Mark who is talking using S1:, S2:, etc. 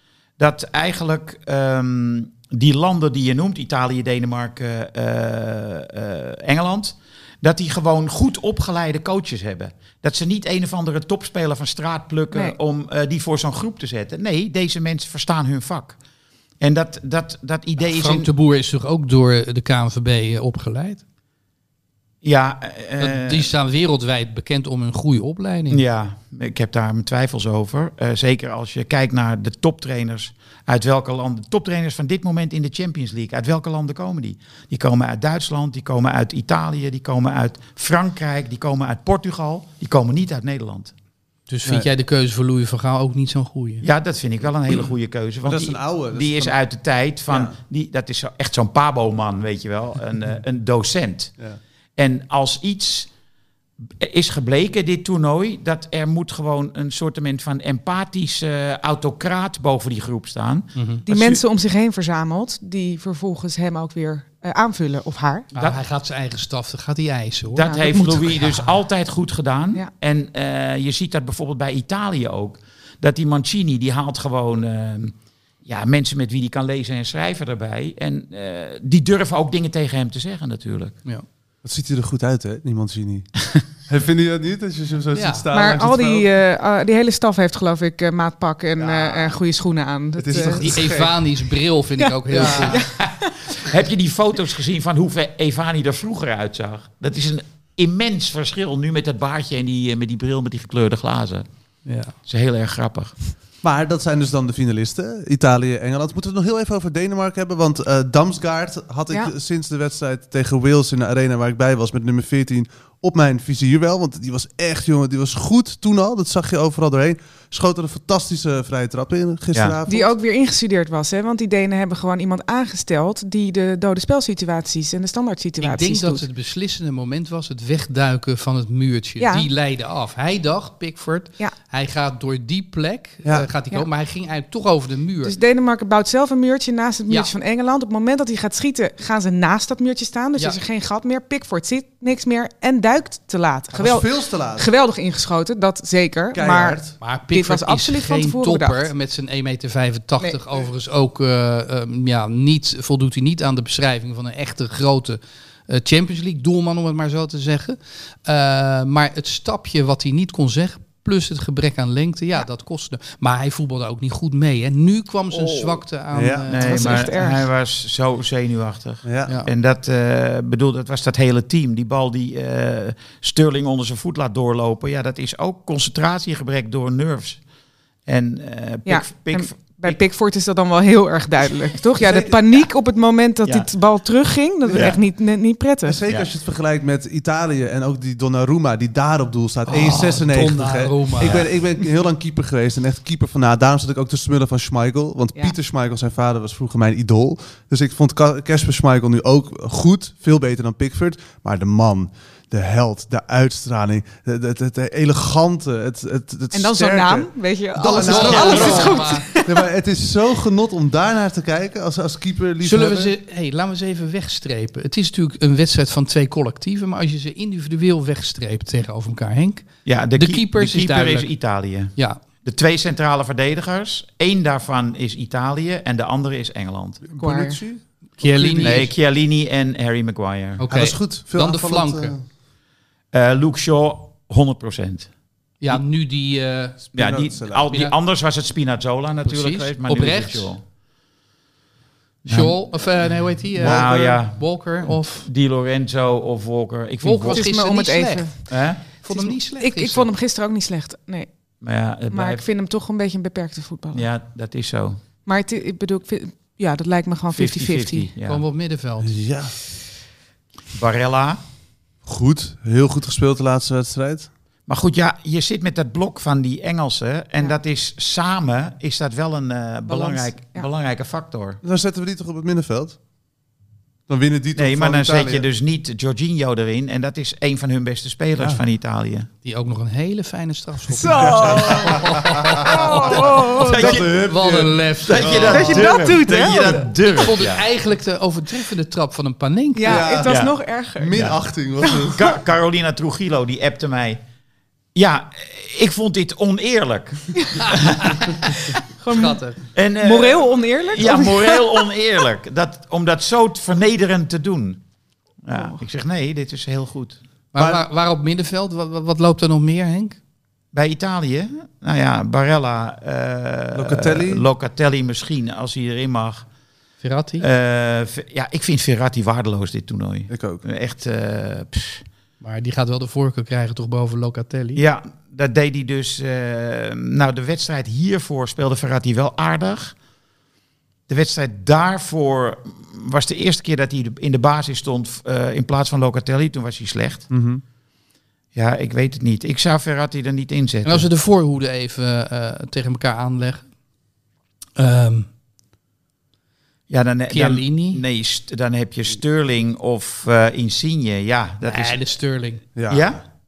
S1: Dat eigenlijk ehm, die landen die je noemt, Italië, Denemarken, eh, eh, Engeland, dat die gewoon goed opgeleide coaches hebben. Dat ze niet een of andere topspeler van straat plukken
S2: Nee.
S1: om eh, die voor zo'n groep te zetten. Nee, deze mensen verstaan hun vak. En dat, dat, dat idee is...
S3: Frank
S1: in-
S3: de Boer is toch ook door de KNVB eh, opgeleid?
S1: ja,
S3: Dat-
S1: eh,
S3: die staan wereldwijd bekend om hun goede opleiding.
S1: Ja, ik heb daar mijn twijfels over. Eh, zeker als je kijkt naar de toptrainers uit welke landen. De toptrainers van dit moment in de Champions League. Uit welke landen komen die? Die komen uit Duitsland, die komen uit Italië, die komen uit Frankrijk, die komen uit Portugal. Die komen niet uit Nederland.
S3: Dus vind
S4: Nee.
S3: jij de keuze voor Louis van Gaal ook niet zo'n goede?
S1: Ja, dat vind ik wel een hele goede keuze. Want
S4: dat is
S1: die,
S4: een oude, dat
S1: die
S4: is
S1: is
S4: van-
S1: uit de tijd van.
S4: Ja.
S1: Die, dat is zo, echt zo'n Pabo-man, weet je wel. Een, eh, een docent.
S4: Ja.
S1: En als iets is gebleken, dit toernooi, dat er moet gewoon een soortement van empathische eh, autocraat boven die groep staan.
S2: Die
S1: Als je-
S2: mensen om zich heen verzamelt, die vervolgens hem ook weer eh, aanvullen of haar.
S3: Maar
S1: Dat-
S3: Ah, hij gaat zijn eigen staf, dan gaat hij eisen hoor.
S1: Dat
S2: Ja, dat
S1: heeft
S2: moet
S1: Louis dus altijd goed gedaan.
S2: Ja.
S1: En eh, je ziet dat bijvoorbeeld bij Italië ook. Dat die Mancini, die haalt gewoon eh, ja, mensen met wie die kan lezen en schrijven erbij. En eh, die durven ook dingen tegen hem te zeggen natuurlijk.
S3: Ja.
S4: Wat ziet hij er goed uit, hè? Niemand ziet niet. Hey, Vinden jullie dat niet? Als je hem zo
S3: Ja.
S4: ziet staan.
S2: maar
S4: langs het
S2: al die,
S4: veld?
S2: eh, eh, die hele staf heeft geloof ik eh, maatpak en eh, eh, goede schoenen aan. Dat,
S4: is
S2: eh,
S4: toch-
S3: Die Evanische bril vind ik ook heel goed.
S1: Heb je die foto's gezien van hoe ver Evani er vroeger uitzag? Dat is een immens verschil nu met dat baardje en die, eh, met die bril met die gekleurde glazen.
S3: Ja.
S1: Dat is heel erg grappig.
S4: Maar dat zijn dus dan de finalisten. Italië, Engeland. Moeten we het nog heel even over Denemarken hebben? Want eh Damsgaard had ik
S2: Ja.
S4: sinds de wedstrijd tegen Wales in de arena waar ik bij was met nummer 14 op mijn vizier wel. Want die was echt, jongen, die was goed toen al. Dat zag je overal doorheen. Schoot er een fantastische vrije trap in gisteravond.
S2: die ook weer ingestudeerd was, hè? want die Denen hebben gewoon iemand aangesteld die de dode spelsituaties en de standaard
S3: Ik
S2: situaties
S3: denk
S2: doet.
S3: dat het beslissende moment was het wegduiken van het muurtje.
S2: Ja.
S3: Die leidde af. Hij dacht, Pickford,
S2: Ja.
S3: hij gaat door die plek,
S4: Ja.
S3: eh, gaat hij
S2: Ja.
S3: komen, maar hij ging eigenlijk toch over de muur.
S2: Dus Denemarken bouwt zelf een muurtje naast het muurtje
S3: Ja.
S2: van Engeland. Op het moment dat hij gaat schieten, gaan ze naast dat muurtje staan. Dus
S3: Ja.
S2: is er geen gat meer. Pickford zit niks meer en duikt te laat.
S4: Dat was
S2: Geweld,
S4: veel te laat.
S2: geweldig ingeschoten, dat zeker. Maar
S4: Keihard.
S3: maar Pickford
S2: was absoluut
S3: is
S2: van
S3: geen
S2: tevoren
S3: topper.
S2: bedacht.
S3: Met zijn 1,85 meter.
S2: Nee.
S3: Overigens ook eh, ehm, ja, niet, voldoet hij niet aan de beschrijving van een echte grote eh, Champions League doelman, om het maar zo te zeggen. Eh, maar het stapje wat hij niet kon zeggen, plus het gebrek aan lengte, ja, dat kostte. Maar hij voetbalde ook niet goed mee. Hè. Nu kwam
S2: Oh.
S3: zijn zwakte aan.
S4: Ja.
S3: eh,
S1: Nee,
S2: was
S1: maar
S2: echt erg.
S1: hij was zo zenuwachtig.
S4: Ja.
S3: ja.
S1: En dat, eh, bedoel, dat was dat hele team. Die bal die eh, Sterling onder zijn voet laat doorlopen. Ja, dat is ook concentratiegebrek door nerves. En, eh, Pick-
S2: Ja,
S1: Pick-
S2: en bij Pickford is dat dan wel heel erg duidelijk, toch? Ja, de paniek op het moment dat
S1: Ja.
S2: die t- bal terugging, dat is
S1: Ja.
S2: echt niet, net niet
S4: En
S2: prettig.
S4: zeker
S1: Ja.
S4: als je het vergelijkt met Italië en ook die Donnarumma die daar op doel staat. 1,96. hè.
S3: Ah, Donnarumma.
S4: Ik ben, ik ben heel lang keeper geweest en echt keeper van na. Daarom zat ik ook te smullen van Schmeichel. Want
S2: Ja.
S4: Pieter Schmeichel, zijn vader, was vroeger mijn idool. Dus ik vond Ka- Kasper Schmeichel nu ook goed. Veel beter dan Pickford. Maar de man, de held, de uitstraling, de- de- de- het elegante, het, het, het
S2: En dan zo'n
S4: sterke.
S2: naam, weet je, alles is,
S4: naam.
S3: Nou,
S2: alles is goed.
S3: Maar-
S4: Nee, maar het is zo genot om daarnaar te kijken als, als keeper.
S3: Zullen we ze, hey, laten we ze even wegstrepen. Het is natuurlijk een wedstrijd van twee collectieven, maar als je ze individueel wegstreept tegenover elkaar, Henk.
S1: ja, de,
S3: de
S1: keep-
S3: keepers is
S1: de keeper is,
S3: duidelijk.
S1: Italië.
S3: Ja,
S1: De twee centrale verdedigers. Eén daarvan is Italië en de andere is Engeland.
S4: Bonucci?
S3: Chiellini.
S1: Nee,
S3: Oké,
S1: Chiellini en Harry Maguire.
S4: Hij was goed. Veel
S3: Dan de
S4: aanvallend,
S3: flanken.
S4: eh,
S1: Eh, Luke Shaw, 100%.
S3: Ja, nu die
S4: Nou.
S3: eh,
S1: Ja, die,
S4: Spinazzola.
S1: al, die,
S3: Spina-
S1: anders was het Spinazzola natuurlijk
S3: Precies.
S1: geweest. Maar
S3: Op
S1: nu is het
S3: rechts.
S1: Shaw.
S3: Shaw, of eh, nee, hoe heet die? eh,
S1: Nou ja,
S3: Walker of...
S1: Di Lorenzo of Walker. Ik vind
S3: Walker was
S2: Het is me
S3: gisteren
S2: om
S3: niet
S2: het even.
S3: slecht.
S1: Hè?
S3: Ik vond hem niet slecht
S2: Ik, ik
S3: gisteren.
S2: vond hem gisteren ook niet slecht, nee.
S1: Maar ja, het
S2: Maar ik
S1: blijft,
S2: vind hem toch een beetje een beperkte voetballer.
S1: ja, dat is zo. 50-50.
S2: Maar het, ik bedoel, ik vind- ja, dat lijkt me gewoon 50-50.
S1: ja.
S3: Kwam op middenveld.
S4: Ja,
S1: Barella.
S4: goed. Heel goed gespeeld de laatste wedstrijd.
S1: Maar goed, ja, je zit met dat blok van die Engelsen. En
S2: Ja.
S1: dat is samen is dat wel een eh, belangrijk,
S2: ja.
S1: belangrijke factor.
S4: Dan zetten we die toch op het middenveld? Dan winnen die toch
S1: Nee, maar
S4: van
S1: dan
S4: Italië.
S1: zet je dus niet Jorginho erin. En dat is een van hun beste spelers
S4: Ja.
S1: van Italië.
S3: Die ook nog een hele fijne strafschop.
S2: Zo! Oh, oh, oh.
S1: Dat je
S3: Wat een lef.
S1: dat, je dat,
S2: Dat je dat doet, hè?
S1: Dat je dat
S3: Ik vond
S1: durft.
S3: het
S1: ja.
S3: eigenlijk de overtreffende trap van een panenka.
S2: Ja,
S4: Ja.
S2: het was
S1: Ja.
S2: nog erger.
S4: Minachting was het.
S1: Ca- Carolina Trujillo, die appte mij. Ja, ik vond dit oneerlijk.
S3: Schattig.
S1: En, eh,
S2: Moreel oneerlijk?
S1: Ja,
S2: Of-
S1: moreel oneerlijk. Dat, om dat zo t- vernederend te doen. Ja, Ik zeg nee, dit is heel goed.
S3: Maar waar, waar op middenveld? Wat, wat- wat loopt er nog meer, Henk?
S1: Bij Italië, nou ja, Barella. eh,
S4: Locatelli.
S1: Locatelli misschien, als hij erin mag.
S3: Verratti?
S1: Eh, Ver- ja, ik vind Verratti waardeloos, dit toernooi.
S4: Ik ook.
S1: Echt, eh, pff.
S3: Maar die gaat wel de voorkeur krijgen toch boven Locatelli?
S1: ja, dat deed hij dus. eh, nou, de wedstrijd hiervoor speelde Verratti wel aardig. De wedstrijd daarvoor was de eerste keer dat hij de- in de basis stond eh, in plaats van Locatelli. Toen was hij slecht. Ja, ik weet het niet. Ik zou Verratti er niet
S3: En
S1: inzetten.
S3: als we de voorhoede even eh, tegen elkaar aanleggen. Ehm
S1: ja, dan, dan,
S3: Chiellini.
S1: nee, st- dan heb je Sterling of eh, Insigne. Ja, dat
S3: nee,
S1: is...
S3: de Sterling.
S4: Ja.
S1: Ja?